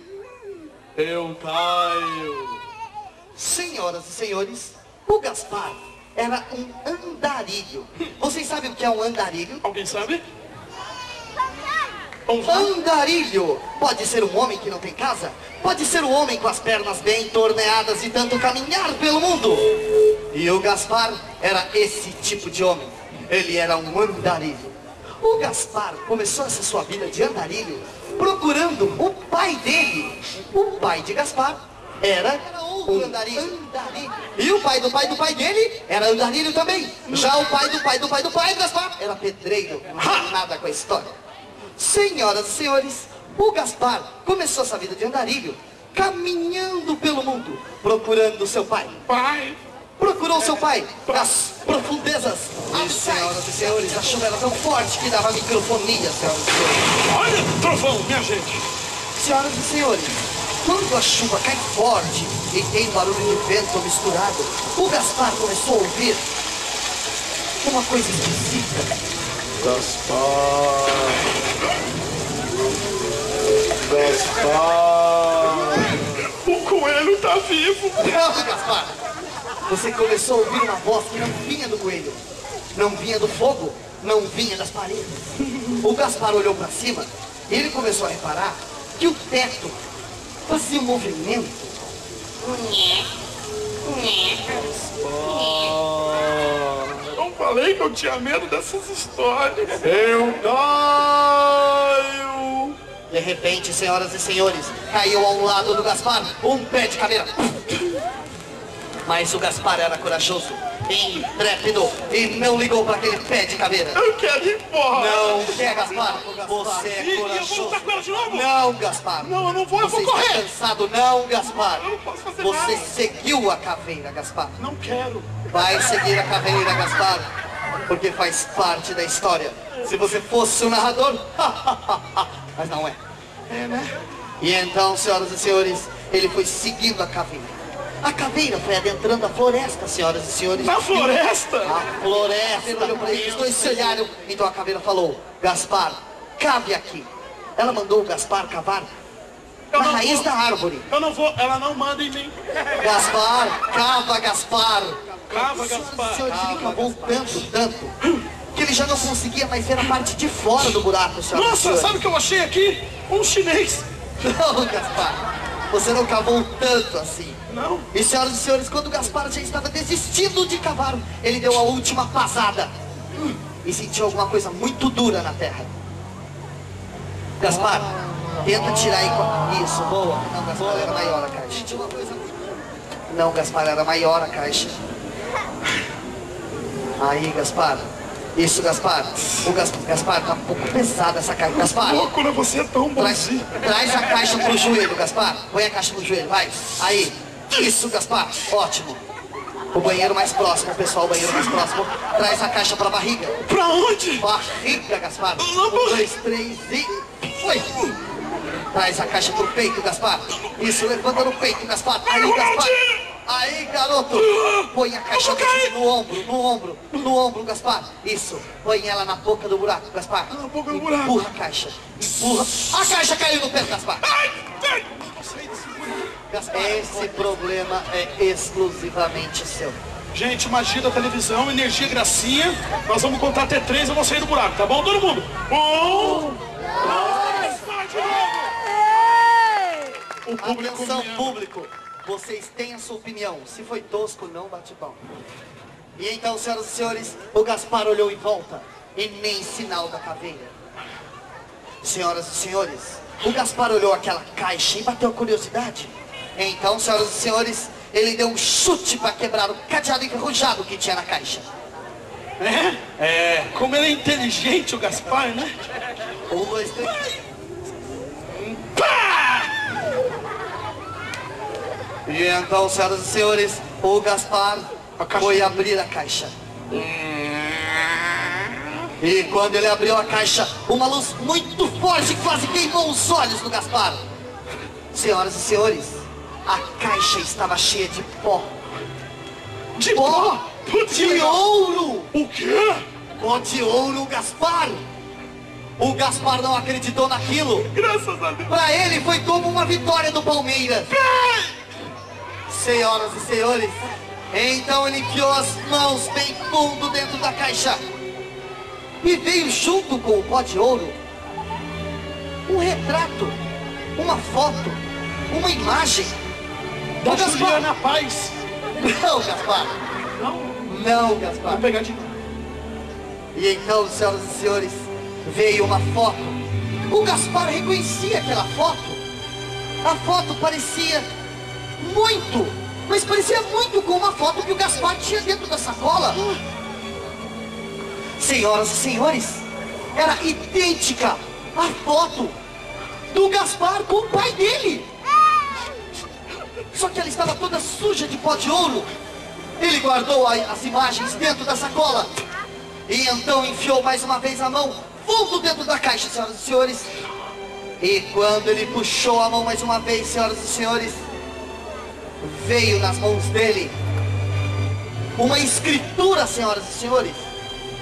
eu caio. Senhoras e senhores, o Gaspar era um andarilho. Vocês sabem o que é um andarilho? Alguém sabe? Andarilho pode ser um homem que não tem casa, pode ser um homem com as pernas bem torneadas e tanto caminhar pelo mundo. E o Gaspar era esse tipo de homem. Ele era um andarilho. O Gaspar começou essa sua vida de andarilho procurando o pai dele. O pai de Gaspar era um andarilho. E o pai do pai do pai dele era andarilho também. Já o pai do pai do pai do pai, Gaspar, era pedreiro. Nada com a história. Senhoras e senhores, o Gaspar começou essa vida de andarilho, caminhando pelo mundo, procurando seu pai. Pai. Procurou seu pai nas profundezas. E, senhoras e senhores, a chuva era tão forte que dava microfonia, senhoras e senhores. Olha, trovão, minha gente. Senhoras e senhores, quando a chuva cai forte e tem barulho de vento misturado, o Gaspar começou a ouvir uma coisa esquisita. O coelho tá vivo. Não, Gaspar! Você começou a ouvir uma voz que não vinha do coelho, não vinha do fogo, não vinha das paredes. O Gaspar olhou para cima e ele começou a reparar que o teto fazia um movimento. Eu falei que eu tinha medo dessas histórias. Eu caio. De repente, senhoras e senhores, caiu ao lado do Gaspar um pé de caveira. Mas o Gaspar era corajoso, intrépido e não ligou para aquele pé de caveira. Eu quero ir embora. Não quer, Gaspar? Você é E- e eu vou corajoso. lutar com ela de novo? Não, Gaspar. Não, eu não vou, eu Você vou correr. cansado? Não, Gaspar. Eu não posso fazer Você nada. seguiu a caveira, Gaspar. Não quero. Vai seguir a caveira, Gaspar, porque faz parte da história. Se você fosse o narrador, mas não é. É, né? E então, senhoras e senhores, ele foi seguindo a caveira. A caveira foi adentrando a floresta, senhoras e senhores. Na floresta? A floresta. Ele olhou para eles, os dois se olharam. Então a caveira falou: Gaspar, cave aqui. Ela mandou o Gaspar cavar Eu na raiz vou. da árvore. Eu não vou, ela não manda em mim. Gaspar, cava, Gaspar. Cava, Gaspar. senhores, ele Cava, cavou tanto, tanto, que ele já não conseguia mais ver a parte de fora do buraco, senhoras e Nossa, sabe o que eu achei aqui? Um chinês. Não, Gaspar. Você não cavou tanto assim. Não. E senhoras e senhores, quando o Gaspar já estava desistindo de cavar, ele deu a última pasada hum, e sentiu alguma coisa muito dura na terra. Gaspar, tenta tirar aí com... Isso, boa. Não, Gaspar, era maior a caixa. Não, Gaspar, era maior a caixa. Aí, Gaspar. Isso, Gaspar. O Gas- Gaspar, tá um pouco pesada essa caixa. Gaspar. Louco, né? Você é tão Traz, bonzinho. traz a caixa pro joelho, Gaspar. Põe a caixa pro joelho, vai. Aí. Isso, Gaspar. Ótimo. O banheiro mais próximo, pessoal, o banheiro mais próximo. Traz a caixa pra barriga. Pra onde? Barriga, Gaspar. Um, dois, três e... Foi. Traz a caixa pro peito, Gaspar. Isso, levanta no peito, Gaspar. Aí, Gaspar. Aí, garoto. Põe a caixa no ombro, no ombro, no ombro, Gaspar. Isso. Põe ela na boca do buraco, Gaspar. Na boca do buraco. Empurra a caixa. Empurra. A caixa caiu no pé, Gaspar. Ai, ai. Gaspar, esse problema é exclusivamente seu. Gente, magia da televisão, energia gracinha. Nós vamos contar até três, eu vou sair do buraco, tá bom? Todo mundo. Um, dois, novo. O público Atenção, público. Vocês têm a sua opinião. Se foi tosco, não bate pau. E então, senhoras e senhores, o Gaspar olhou em volta e nem sinal da caveira. Senhoras e senhores, o Gaspar olhou aquela caixa e bateu a curiosidade. Então, senhoras e senhores, ele deu um chute para quebrar o cadeado enferrujado que tinha na caixa. É? É. Como ele é inteligente, o Gaspar, né? Um, dois, três. E então, senhoras e senhores, o Gaspar foi abrir a caixa. E quando ele abriu a caixa, uma luz muito forte quase queimou os olhos do Gaspar. Senhoras e senhores, a caixa estava cheia de pó. De Pó! Putz, de ouro! O quê? Pó de ouro, Gaspar! O Gaspar não acreditou naquilo. Graças a Deus. Para ele foi como uma vitória do Palmeiras. Senhoras e senhores, então ele enfiou as mãos bem fundo dentro da caixa e veio junto com o pó de ouro um retrato, uma foto, uma imagem Da Gaspar. Juliana Paz. Não, Gaspar. Não, Não, Gaspar. vou pegar de E então, senhoras e senhores, veio uma foto. O Gaspar reconhecia aquela foto. A foto parecia muito, mas parecia muito com uma foto que o Gaspar tinha dentro da sacola. Senhoras e senhores, era idêntica à foto do Gaspar com o pai dele. Só que ela estava toda suja de pó de ouro. Ele guardou as imagens dentro da sacola. E então enfiou mais uma vez a mão fundo dentro da caixa, senhoras e senhores. E quando ele puxou a mão mais uma vez, senhoras e senhores, veio nas mãos dele uma escritura, senhoras e senhores.